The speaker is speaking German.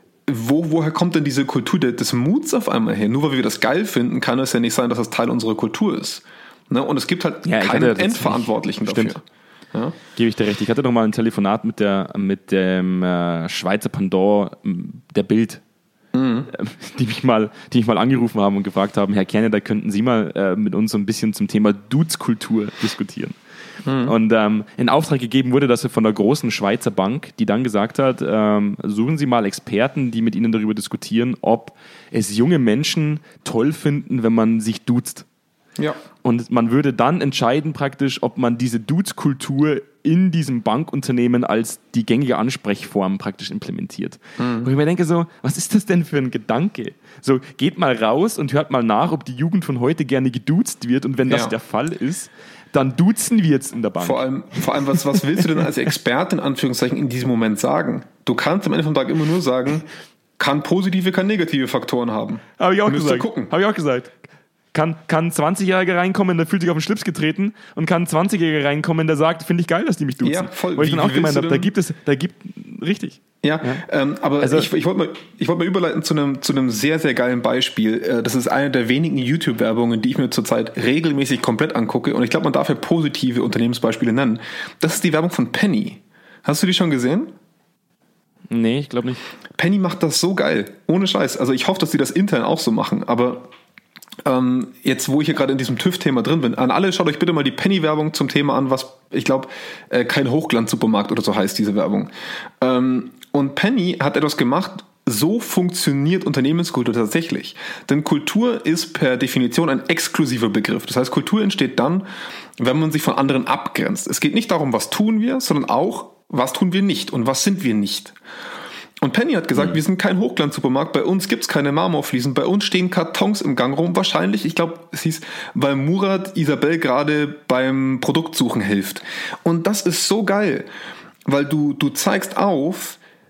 wo, woher kommt denn diese Kultur des Muts auf einmal her? Nur weil wir das geil finden, kann es ja nicht sein, dass das Teil unserer Kultur ist. Ne? Und es gibt halt ja, keinen Endverantwortlichen dafür. Stimmt. Ja? Gebe ich dir recht. Ich hatte noch mal ein Telefonat mit, der, mit dem äh, Schweizer Pendant der Bild. Mhm. Die, mich mal, die mich mal angerufen haben und gefragt haben, Herr Kerne, da könnten Sie mal äh, mit uns so ein bisschen zum Thema Dudes-Kultur diskutieren. Mhm. Und ähm, in Auftrag gegeben wurde das von der großen Schweizer Bank, die dann gesagt hat, ähm, suchen Sie mal Experten, die mit Ihnen darüber diskutieren, ob es junge Menschen toll finden, wenn man sich duzt. Ja. Und man würde dann entscheiden praktisch, ob man diese Dudes-Kultur in diesem Bankunternehmen als die gängige Ansprechform praktisch implementiert. Mhm. Und ich mir denke so, was ist das denn für ein Gedanke? So, geht mal raus und hört mal nach, ob die Jugend von heute gerne geduzt wird und wenn das ja. der Fall ist, dann duzen wir jetzt in der Bank. Vor allem, vor allem was, was willst du denn als Experte in Anführungszeichen in diesem Moment sagen? Du kannst am Ende vom Tag immer nur sagen, kann positive, kann negative Faktoren haben. Habe ich auch gesagt. Habe ich auch gesagt. Kann, kann ein 20-Jähriger reinkommen, der fühlt sich auf den Schlips getreten und kann ein 20-Jähriger reinkommen, der sagt, finde ich geil, dass die mich duzen. Ja, voll. Weil ich wie, dann auch gemeint habe, da gibt es, da gibt, richtig. Ja, ja. Ähm, aber also, ich, ich wollte mal, ich wollte mal überleiten zu einem, zu einem sehr, sehr geilen Beispiel. Äh, das ist eine der wenigen YouTube-Werbungen, die ich mir zurzeit regelmäßig komplett angucke und ich glaube, man darf ja positive Unternehmensbeispiele nennen. Das ist die Werbung von Penny. Hast du die schon gesehen? Nee, ich glaube nicht. Penny macht das so geil. Ohne Scheiß. Also ich hoffe, dass sie das intern auch so machen, aber ähm, jetzt, wo ich hier gerade in diesem TÜV-Thema drin bin, an alle schaut euch bitte mal die Penny-Werbung zum Thema an, was ich glaube, äh, kein Hochglanz-Supermarkt oder so heißt diese Werbung. Ähm, und Penny hat etwas gemacht, so funktioniert Unternehmenskultur tatsächlich. Denn Kultur ist per Definition ein exklusiver Begriff. Das heißt, Kultur entsteht dann, wenn man sich von anderen abgrenzt. Es geht nicht darum, was tun wir, sondern auch, was tun wir nicht und was sind wir nicht. Und Penny hat gesagt, mhm. wir sind kein Hochglanzsupermarkt, bei uns gibt's keine Marmorfliesen, bei uns stehen Kartons im Gang rum. Wahrscheinlich, ich glaube, es hieß, weil Murat Isabel gerade beim Produktsuchen hilft. Und das ist so geil, weil du, du zeigst auf,